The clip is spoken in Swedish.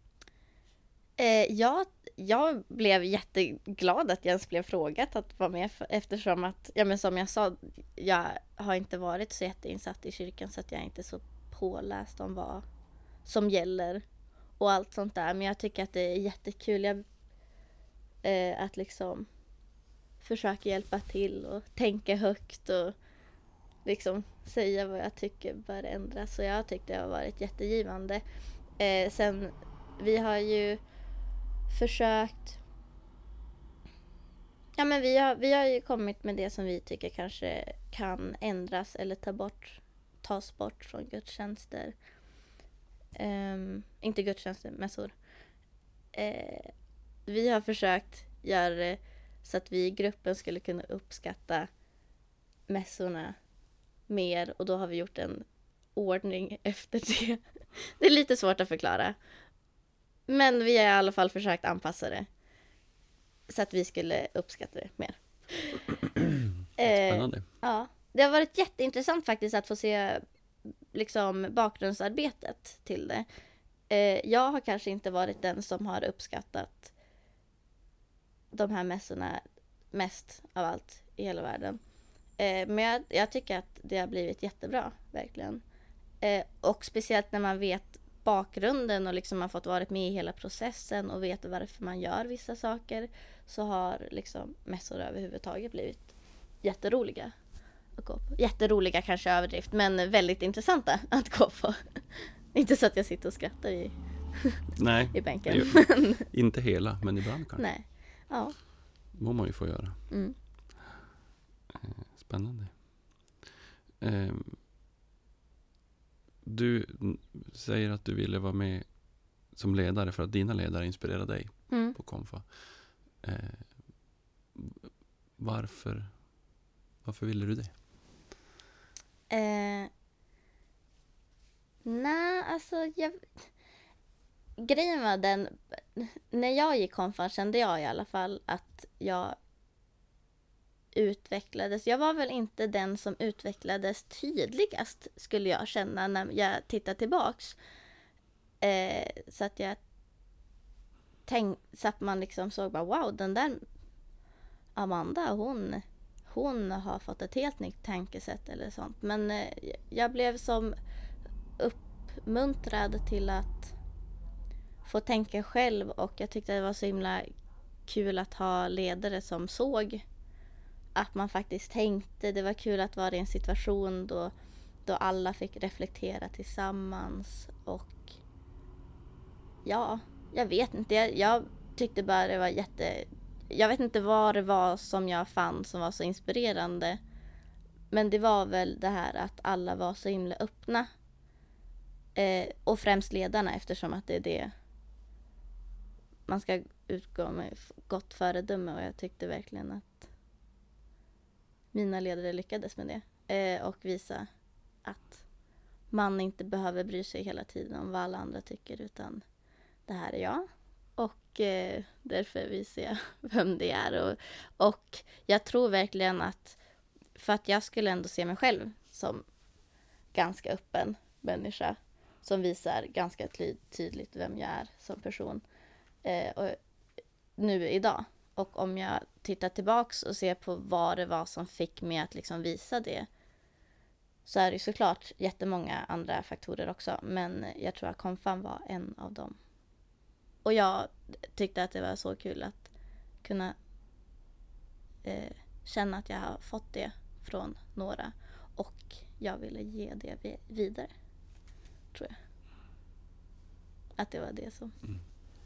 eh, jag, jag blev jätteglad att jag ens blev frågat att vara med eftersom att, ja men som jag sa, jag har inte varit så jätteinsatt i kyrkan så att jag är inte så påläst om vad som gäller och allt sånt där. Men jag tycker att det är jättekul jag, eh, att liksom försöka hjälpa till och tänka högt och liksom säga vad jag tycker bör ändras. Så jag tyckte det har varit jättegivande. Eh, sen, vi har ju försökt Ja men vi har, vi har ju kommit med det som vi tycker kanske kan ändras eller ta bort, tas bort från gudstjänster. Um, inte gudstjänster, mässor. Uh, vi har försökt göra det så att vi i gruppen skulle kunna uppskatta mässorna mer och då har vi gjort en ordning efter det. Det är lite svårt att förklara. Men vi har i alla fall försökt anpassa det. Så att vi skulle uppskatta det mer. Eh, Spännande. Ja, det har varit jätteintressant faktiskt att få se liksom bakgrundsarbetet till det. Eh, jag har kanske inte varit den som har uppskattat de här mässorna mest av allt i hela världen. Eh, men jag, jag tycker att det har blivit jättebra, verkligen. Eh, och speciellt när man vet bakgrunden och liksom har fått varit med i hela processen och vet varför man gör vissa saker så har liksom mässor överhuvudtaget blivit jätteroliga att gå på. Jätteroliga kanske överdrift, men väldigt intressanta att gå på. Inte så att jag sitter och skrattar i, Nej, i bänken. Men, inte hela, men ibland kanske. nej. Ja. må man ju få göra. Mm. Spännande. Ehm, du säger att du ville vara med som ledare för att dina ledare inspirerade dig Mm. på Konfa. Eh, varför, varför ville du det? Eh, Nej, alltså jag... Grejen var den, när jag gick konfan kände jag i alla fall att jag utvecklades. Jag var väl inte den som utvecklades tydligast skulle jag känna när jag tittar tillbaks. Eh, så att jag tänk, så att man liksom såg bara wow, den där Amanda, hon, hon har fått ett helt nytt tankesätt eller sånt. Men eh, jag blev som uppmuntrad till att få tänka själv och jag tyckte det var så himla kul att ha ledare som såg att man faktiskt tänkte. Det var kul att vara i en situation då, då alla fick reflektera tillsammans och ja, jag vet inte. Jag, jag tyckte bara det var jätte... Jag vet inte vad det var som jag fann som var så inspirerande. Men det var väl det här att alla var så himla öppna. Eh, och främst ledarna eftersom att det är det man ska utgå med gott föredöme och jag tyckte verkligen att mina ledare lyckades med det. Eh, och visa att man inte behöver bry sig hela tiden om vad alla andra tycker utan det här är jag. Och eh, därför visar jag vem det är. Och, och jag tror verkligen att för att jag skulle ändå se mig själv som ganska öppen människa som visar ganska tydligt vem jag är som person eh, och nu idag. Och om jag tittar tillbaks och ser på vad det var som fick mig att liksom visa det så är det ju såklart jättemånga andra faktorer också. Men jag tror att konfan var en av dem. Och jag tyckte att det var så kul att kunna eh, känna att jag har fått det från några. Och jag ville ge det vidare. Tror jag. Att det var det som... Mm.